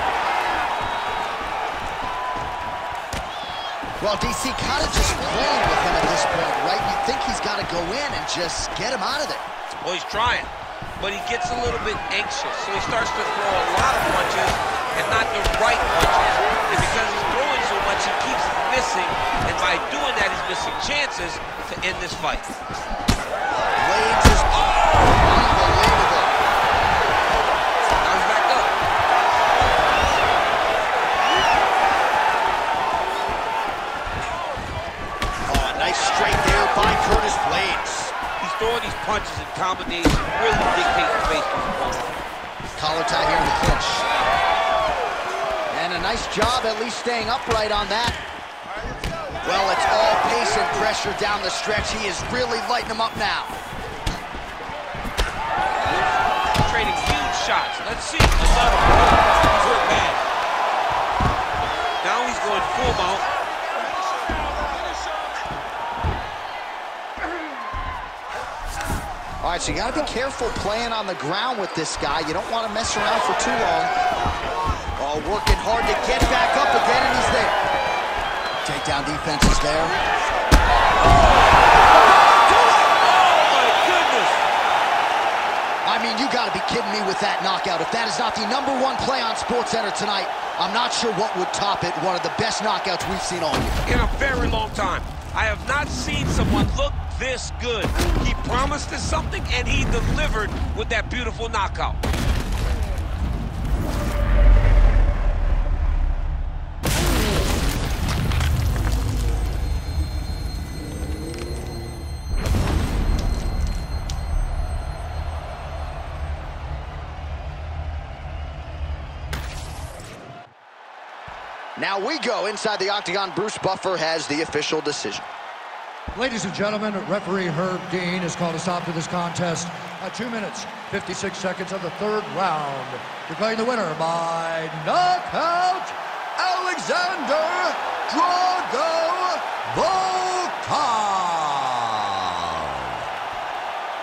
Well, DC kind of just playing with him at this point, right? You think he's got to go in and just get him out of there. Well, he's trying, but he gets a little bit anxious, so he starts to throw a lot of punches and not the right punches. And because he's throwing so much, he keeps missing, and by doing that, he's missing chances to end this fight. Blaydes is throwing these punches in combination, really dictating the pace of opponent. Collar tie here in the clinch. And a nice job at least staying upright on that. Well, it's all pace and pressure down the stretch. He is really lighting him up now. Trading huge shots. Let's see another. Now he's going full mount. All right, so you got to be careful playing on the ground with this guy. You don't want to mess around for too long. Oh, working hard to get back up again, and he's there. Takedown defense is there. Oh, my goodness. I mean, you got to be kidding me with that knockout. If that is not the number one play on SportsCenter tonight, I'm not sure what would top it. One of the best knockouts we've seen all year. In a very long time. I have not seen someone look this good. He promised us something, and he delivered with that beautiful knockout. Now we go inside the octagon. Bruce Buffer has the official decision. Ladies and gentlemen, referee Herb Dean has called a stop to this contest at 2 minutes, 56 seconds of the third round. Declaring the winner by knockout, Alexander Drago Volkov.